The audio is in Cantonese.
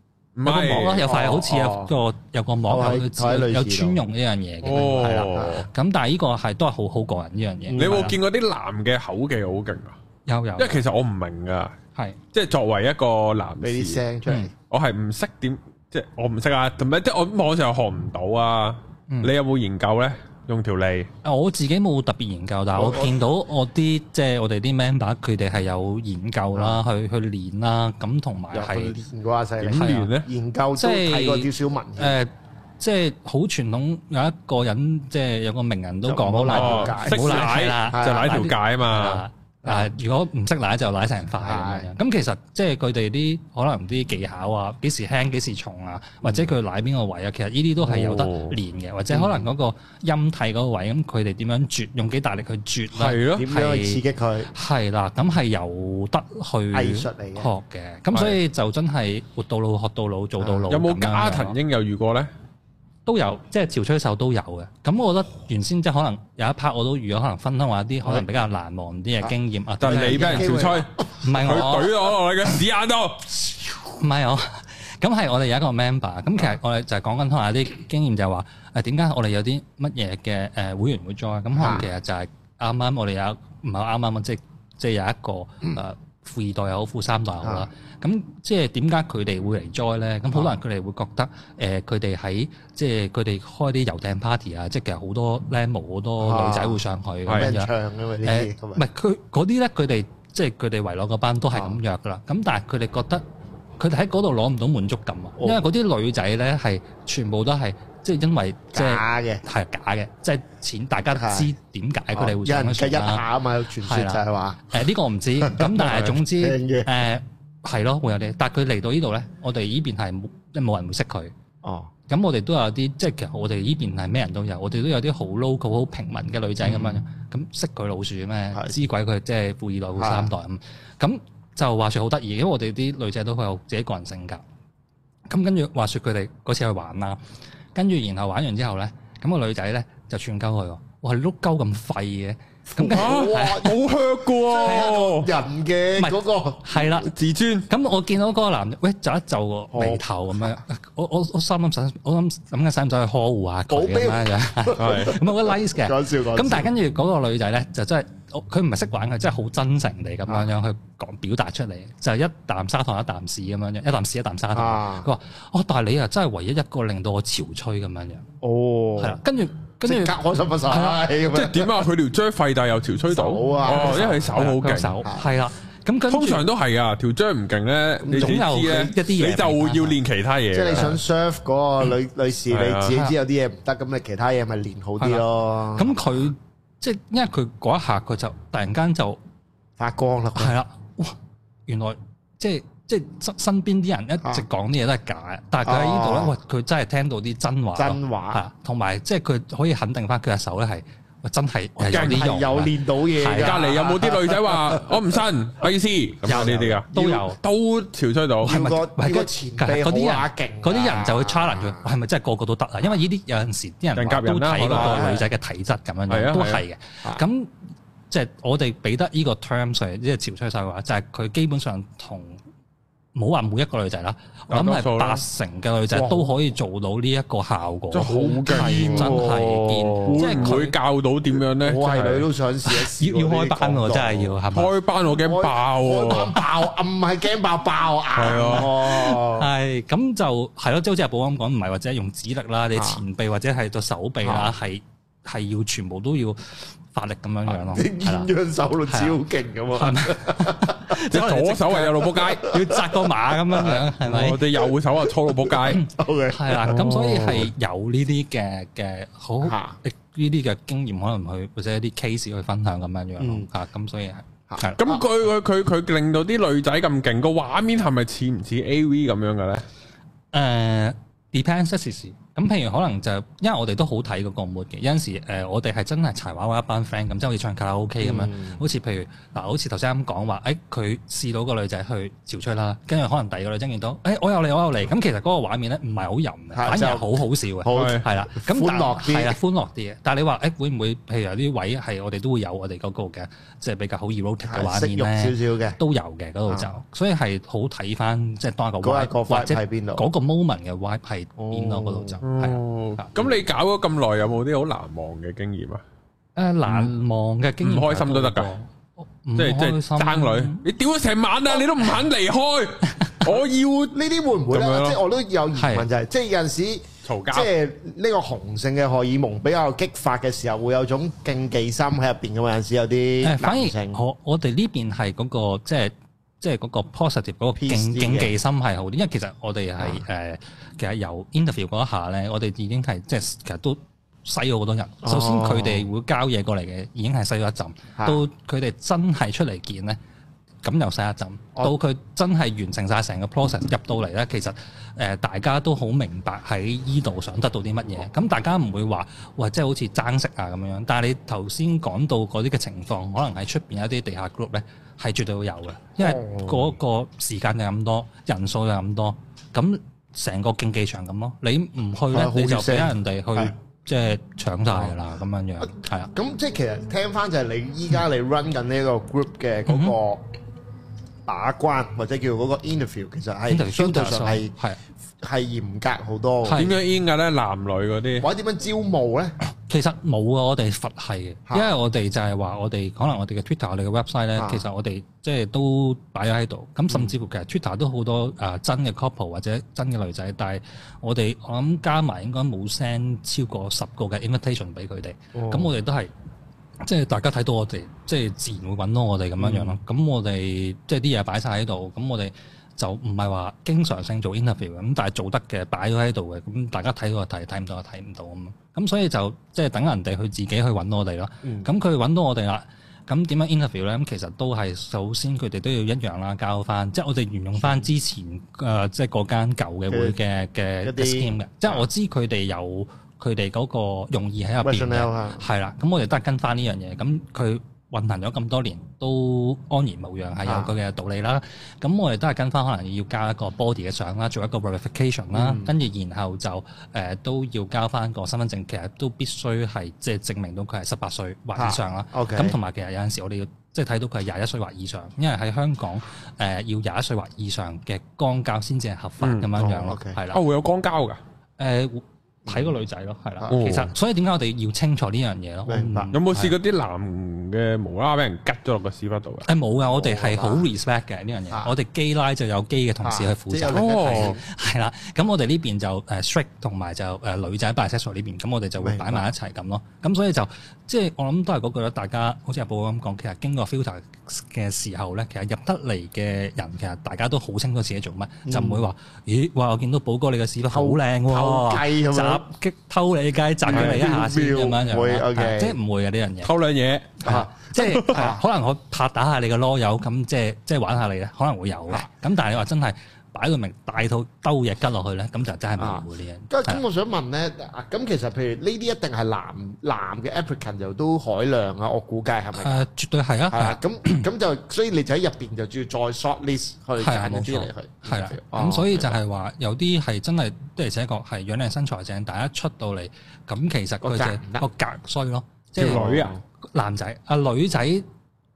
唔有個膜啦，係有塊好似哦有個有個膜哦有喺喺個類似有度專用呢樣嘢嘅，係啦。哦。咁但係呢個係都係好好個人呢樣嘢。你有冇見過啲男嘅口技好勁啊？有有因為其實我唔明噶，係即係作為一個男俾啲士，聲出嚟，我係唔識點，即係我唔識啊，同埋即係我網上又學唔到啊。嗯你有冇研究咧？用條脷啊我自己冇特別研究，但係我我見到我啲即係我哋啲 member 佢哋係有研究啊啦，去去練啦，咁同埋有係練過阿細點力，練咧？研究都睇過少少文獻，誒。呃即係好傳統，有一個人即係有個名人都就唔好講奶哦條條，識戒冇奶係奶啦，就奶條戒啊嘛。啊！嗱，如果唔識奶就奶成塊咁樣。咁其實即係佢哋啲可能啲技巧啊，幾時輕幾時重嗯啊，或者佢奶邊個位啊，其實呢啲都係有得哦練嘅，或者可能嗰個音替嗰個位，咁佢哋點樣啜，用幾大力去啜啦，係咯，點樣去刺激佢？係啦，咁係有得去藝術嚟嘅，學嘅。咁所以就真係活到老學到老做到老。有冇咁樣加咯藤英有遇過咧？都有，即係潮吹手都有嘅。咁我覺得原先即係可能有一 part 我都預咗，可能分享話一啲可能比較難忘啲嘅經驗啊。就係你俾點人潮吹，解唔係佢我，懟我落你嘅屎眼度。唔係我。咁係我哋有一個 member，咁其實我哋就係講緊可能有啲經驗就係話，誒點解我哋有啲乜嘢嘅誒會員會 join？咁可啊能其實就係啱啱我哋有唔係啱啱啊，即係即係有一個誒、呃富二代又好，富三代又好啦啊。咁即係點解佢哋會嚟 join 咧？咁好多人佢哋會覺得誒，佢哋喺即係佢哋開啲遊艇 party 啊，即係其實好多僆模好多女仔會上去咁啊俾樣人樣。唱嘅嘛呢誒啲，咁唔啊係佢嗰啲咧，佢哋即係佢哋圍內嗰班都係咁約噶哦啦。咁但係佢哋覺得佢哋喺嗰度攞唔到滿足感啊，哦因為嗰啲女仔咧係全部都係即係因為即係假嘅，係假嘅，即係錢大家知點解佢哋會有人上計去一船下啦。啊嘛，有傳說就係話誒呢個我唔 知，咁但係總之聽嘅誒係咯，會有啲。但係佢嚟到呢度咧，我哋呢邊係冇即係冇人會識佢。哦，咁我哋都有啲，即係其實我哋呢邊係咩人都有，我哋都有啲好 local、好平民嘅女仔咁樣，咁、識佢老鼠咩嗯係？知鬼佢即係富二代、富三代咁。咁就話説好得意，因為我哋啲女仔都好有自己個人性格。咁跟住話説佢哋嗰次去玩啦，跟住然後玩完之後咧，咁、個女仔咧就串鳩佢喎，哇你碌鳩咁廢嘅，咁跟嚇住啊冇 hurt 嘅喎，人嘅啊唔係嗰個係啦。自尊。咁我見到嗰個男人，喂，就一就個眉頭咁哦樣，我我我心諗使，我諗諗緊使唔使去呵護下保佢鏢咁樣樣。係 咁我覺得 nice 嘅。講笑講笑，咁但係跟住嗰個女仔咧，就真係我佢唔係識玩，佢真係好真誠地咁樣樣去講表達出嚟，就係一啖砂糖一啖屎咁樣樣，一啖屎一啖砂糖。啊佢話：哦，但係你啊，真係唯一一個令到我潮吹咁樣樣。哦係啦，跟住跟即住刻開心不晒係啊咁即樣係點啊？佢條張肺大又潮吹到，手啊哦，因為佢手好佢勁。手係啦。咁跟通住常都係噶，條張唔勁咧，你自己總知有咧，佢一啲嘢你就會要練其他嘢即係你㗎。想 serve 嗰個女嗯女士，係啊你自己知有啲嘢唔得，咁你其他嘢咪練好啲咯。咁佢即係因為佢嗰一下佢就突然間就發光啦，係啦，啊哇！原來即係即係身身邊啲人一直講啲嘢都係假嘅，但係佢喺呢度咧，啊啊哇！佢真係聽到啲真話咯。啊真話係，同埋即係佢可以肯定翻佢隻手咧係喂真係哦有梗啲係用有啊，練到嘢隔㗎。離有冇啲女仔 話我唔信，費事咁有呢啲噶，啊都有。都潮吹到。要咪個咪要個嗰前嗰啲臂人好乸勁㗎，啊嗰啲人就會 challenge 佢，係咪真係個個都得啊？因為呢啲有陣時啲人啊人話夾人都啦睇可嗰個能女仔嘅體質咁樣係啊樣，都係係嘅啊。咁即係我哋俾得呢個 terms 係即係潮吹晒嘅話，就係佢基本上同冇話每一個女仔啦，我大諗多數係啦八成嘅女仔哇都可以做到呢一個效果，真係好勁係喎真係會堅，即係唔會佢教到點樣咧？我真係係女都想試一試要要喎。開班呢喎，啲真係角度要哦係咪？開班我驚爆開喎班，爆，唔係驚爆爆哦硬係啊喎。係咁就係咯，即係好似阿保安講，唔係或者用指力啦，你前臂或者係個手臂啦啊，係係要全部都要發力咁樣樣咯， 你係啦鴛，鴦手律超勁啊㗎嘛係，啊咪？你左手係右路仆街，要扎個馬咁樣樣，係哦咪我？哋右手啊粗到仆街， OK，係啦，咁所以係有呢啲嘅嘅好嚇呢啲嘅經驗，可能去或者一啲 case 去分享咁樣樣咯嗯啊嚇，咁所以係嚇係啦咁佢佢佢佢令到啲女仔咁勁，個畫面係咪似唔似 A V 咁樣嘅咧？誒呃 depends 時時，咁譬如可能就因為我哋都好睇嗰個 mood 嘅，有陣時誒、我哋係真係柴娃娃一班 friend 咁，即係好似唱卡拉 OK 咁樣，嗯好似譬如嗱，好似頭先咁講話，誒、佢試到個女仔去潮吹啦，跟住可能第二個女仔見到，誒、我有嚟我有嚟，咁其實嗰個畫面咧唔係好淫嘅，係反而係嗯就好好笑嘅。好係係啦，咁歡但樂啲係啦，歡樂啲嘅。但係你話誒會唔會譬如有啲位係我哋都會有我哋嗰個嘅，即係比較好 erotic 嘅畫色面欲咧？少少嘅。都有嘅嗰度就，所以係好睇翻即係當一個 vibe，嗰一個 vibe 或者喺邊度嗰個 moment 嘅 vibe 係邊咯嗰度就係哦啊，咁你搞咗咁耐，有冇啲好難忘嘅經驗啊？誒難忘嘅經驗，唔開心都得㗎，唔即係即開係心爭女，你屌咗成晚啊，你都唔肯離 開，我要呢啲會唔會咧咁樣？咯即係我都有疑問，係就係即係有陣時。嘈即交。係呢個雄性嘅荷爾蒙比較激發嘅時候，會有種競技心喺入邊嘅嘛。有陣時有啲誒反男而性我我哋呢邊係嗰個即係。即係嗰個 positive 嗰個 Peace 競啲嘅啊競技心係好啲，因為其實我哋係誒其實由 interview 嗰一下咧，我哋已經係即係其實都篩咗好多人。哦首先佢哋會交嘢過嚟嘅已經係篩咗一陣，嚇到佢哋真係出嚟見咧，咁又細一陣。哦到佢真係完成晒成個 process 入到嚟咧，其實誒、呃大家都好明白喺依度想得到啲乜哦嘢。咁大家唔會話喂，即係好似爭食啊咁樣。但係你頭先講到嗰啲嘅情況，可能喺出邊有一啲地下 group 咧，係絕對會有嘅，因為哦嗰個時間就咁多，人數就咁多，咁成個競技場咁咯。你唔去係咧啊好，你血就腥俾人哋係哦去即係搶晒㗎啦，咁樣樣係啊。咁即係其實聽翻就係你依家你 run 緊呢個 group 嘅嗯嗰個把關或者叫嗰個 interview，其實係相對上係係係嚴格好多係嘅。點樣 in 嘅咧？男女嗰啲或者點樣招募咧？其實冇啊，我哋佛系嘅，嚇因為我哋就係話我哋可能我哋嘅 Twitter、我哋嘅 website 咧嚇，嗯其實我哋即係都擺咗喺度。咁甚至乎其實 Twitter 都好多誒真嘅 couple 或者真嘅女仔，但係我哋我諗加埋應該冇 send 超過十個嘅 invitation 俾佢哋。哦咁我哋都係即係大家睇到我哋，即係自然會揾到我哋咁樣樣咯。嗯咁、我哋即係啲嘢擺晒喺度，咁我哋就唔係話經常性做 interview 咁，但係做得嘅擺咗喺度嘅，咁大家睇到就睇，睇唔到就睇唔到咁咯。咁所以就即係等人哋去自己去揾我哋咯。嗯咁佢揾到我哋啦。咁點樣 interview 咧？咁其實都係首先佢哋都要一樣啦，交翻即係我哋沿用翻之前誒、呃即係嗰間舊嘅會嘅嘅一嘅啲 scheme 嘅，即係我知佢哋有佢哋嗰個用意喺入邊 Rationale 嘅啊，係啦。咁我哋都係跟翻呢樣嘢。咁佢運行咗咁多年都安然無恙，係有啊佢嘅道理啦。咁我哋都係跟翻，可能要加一個 body 嘅相啦，做一個 verification 啦，嗯跟住然後就誒、呃都要交翻個身份證，其實都必須係即係證明到佢係十八歲或以上啦。啊，OK 咁同埋其實有陣時我哋要即係睇到佢係廿一歲或以上，因為喺香港誒、呃要廿一歲或以上嘅肛交先至係合法咁樣嗯樣哦咯， ，OK 係啦、哦，會有光交噶，誒睇個女仔咯，係啦。哦其實所以點解我哋要清楚呢樣嘢咯？嗯明白我唔有冇試過啲男嘅無啦啦俾人吉咗落個屎忽度噶？誒冇噶，我哋係好 respect 嘅呢樣哦啊嘢。我哋基拉就有基嘅同事去啊負責即係有，另一哦，係啦。咁我哋呢邊就誒 strict 同埋就誒女仔 bisexual 呢邊，咁我哋就會明白擺埋一齊咁咯。咁所以就即係我諗都係嗰句啦，大家好似阿寶咁講，其實經過 filter 嘅時候咧，其實入得嚟嘅人其實大家都好清楚自己做乜，嗯就唔會話咦哇我見到寶哥你嘅屎忽好靚喎，偷雞咁樣襲擊偷你雞，襲擊你一下先咁樣唔會樣啦， ，OK 係即係唔會嘅呢樣嘢。偷兩嘢，啊啊，即係啊誒可能我拍打下你個啰柚，咁即係即係玩下你咧，可能會有嘅。咁但係你話真係擺擺到明帶套兜嘢吉落去咧，咁就真啊係迷糊呢人。咁咁，我想問咧，啊咁其實譬如呢啲一定係男男嘅 applicant 就都海量啊，我估計係咪？誒絕對係啊，係係啊 啊，咁咁就所以你就喺入邊就要再 short list 去係揀啊一啲冇錯嚟去。係啦，哦咁所以就係話有啲係真係的而且確係樣靚身材正，但係一出到嚟咁其實個格唔佢得就個格衰咯，即條係女啊，男仔啊女仔